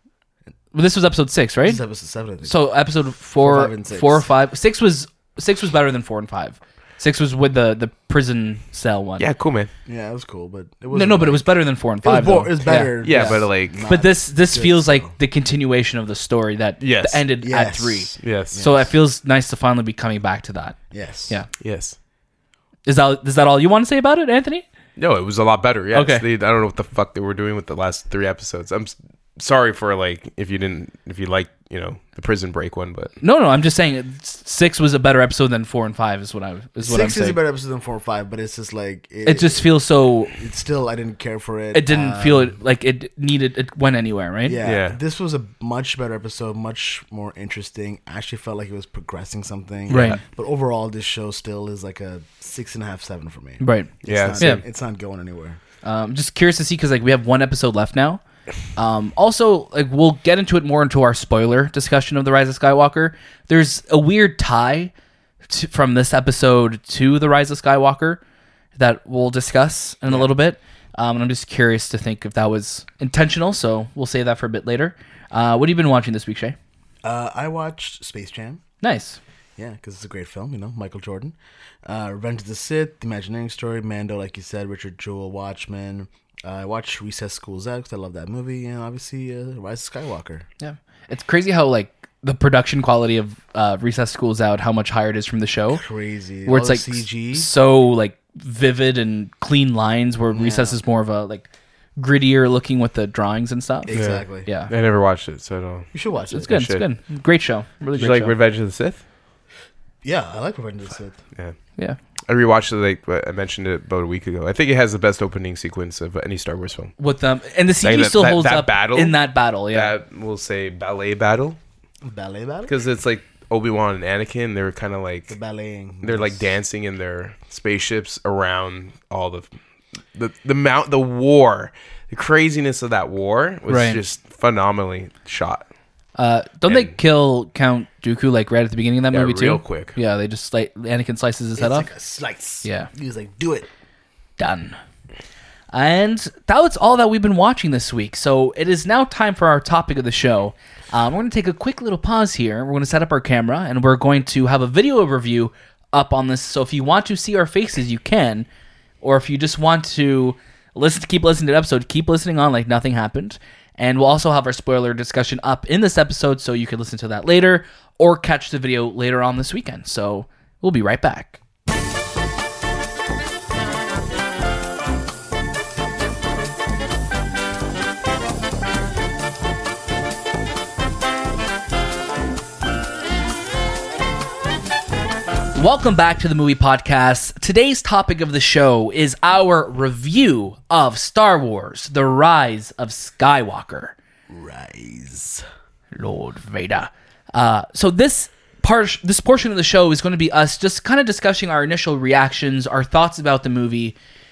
Well, this was episode six, right? This episode seven. I think. So episode four, Four, five, and six. four or five, six was six was better than four and five. Six was with the the prison cell one. Yeah, cool, man. yeah, it was cool, but it was no, no, but it was better than four and it was, five. bo- though. it was Yeah. better. Yeah, just but like, not- But this this Good feels show. like the continuation of the story that Yes. ended at Yes. three. yes, So it feels nice to finally be coming back to that. yes, Yeah. yes. Is that is that all you want to say about it, Anthony? No, it was a lot better. Yes. Okay. They, I don't know what the fuck they were doing with the last three episodes. I'm s- sorry for like if you didn't if you liked you know the prison break one, but No, no, I'm just saying it's- six was a better episode than four and five is what I is what i I'm six is saying. a better episode than four or five, but it's just like it, it just feels so it's still I didn't care for it. it didn't Uh, feel it, like it needed it went anywhere, right? Yeah, Yeah. this was a much better episode, much more interesting. I actually felt like it was progressing something. Right. But overall, this show still is like a six and a half, seven for me. Right. It's Yeah, not, same. it's not going anywhere. Um, just curious to see because like we have one episode left now. Um, also, like we'll get into it more into our spoiler discussion of the Rise of Skywalker. There's a weird tie to, from this episode to the Rise of Skywalker that we'll discuss in a little bit. Um, and I'm just curious to think if that was intentional. So we'll save that for a bit later. Uh, what have you been watching this week, Shay? Uh, I watched Space Jam. Nice. Yeah, because it's a great film, you know, Michael Jordan. Uh, Revenge of the Sith, The Imagineering Story, Mando, like you said, Richard Jewell, Watchmen. Uh, I watched Recess School's Out 'cause I love that movie, and obviously uh, Rise of Skywalker. Yeah, it's crazy how like the production quality of uh, Recess School's Out, how much higher it is from the show. Crazy. where All it's the like CG. so like vivid and clean lines where recess is more of a like grittier looking with the drawings and stuff. Yeah. Exactly. I never watched it, so I don't. You should watch it. It's good. It's should. good. Great show. Really Did you great like show. Revenge of the Sith? Yeah, I like Revenge of the Sith. Yeah. yeah. I rewatched it like what I mentioned it about a week ago. I think it has the best opening sequence of any Star Wars film. With them and the CG Like that- still that- holds that up battle? in that battle, yeah. That we'll say ballet battle Ballet battle. because it's like Obi Wan and Anakin. They're kind of The like balleting. they're like dancing in their spaceships around all the the the mount the war. The craziness of that war was Right. just phenomenally shot. Uh, don't they And- kill Count Dooku like right at the beginning of that Yeah, movie too? real quick. Yeah, they just like Anakin slices his It's head off. like a slice. Yeah. He was like, "Do it." Done. And that was all that we've been watching this week. So it is now time for our topic of the show. Um, we're going to take a quick little pause here. We're going to set up our camera and we're going to have a video review up on this. So if you want to see our faces, you can. Or if you just want to listen to keep listening to the episode, keep listening on like nothing happened. And we'll also have our spoiler discussion up in this episode so you can listen to that later or catch the video later on this weekend. So we'll be right back. Welcome back to the movie podcast. Today's topic of the show is our review of Star Wars The Rise of Skywalker. Rise. Lord Vader. Uh, so this part, this portion of the show is going to be us just kind of discussing our initial reactions, our thoughts about the movie,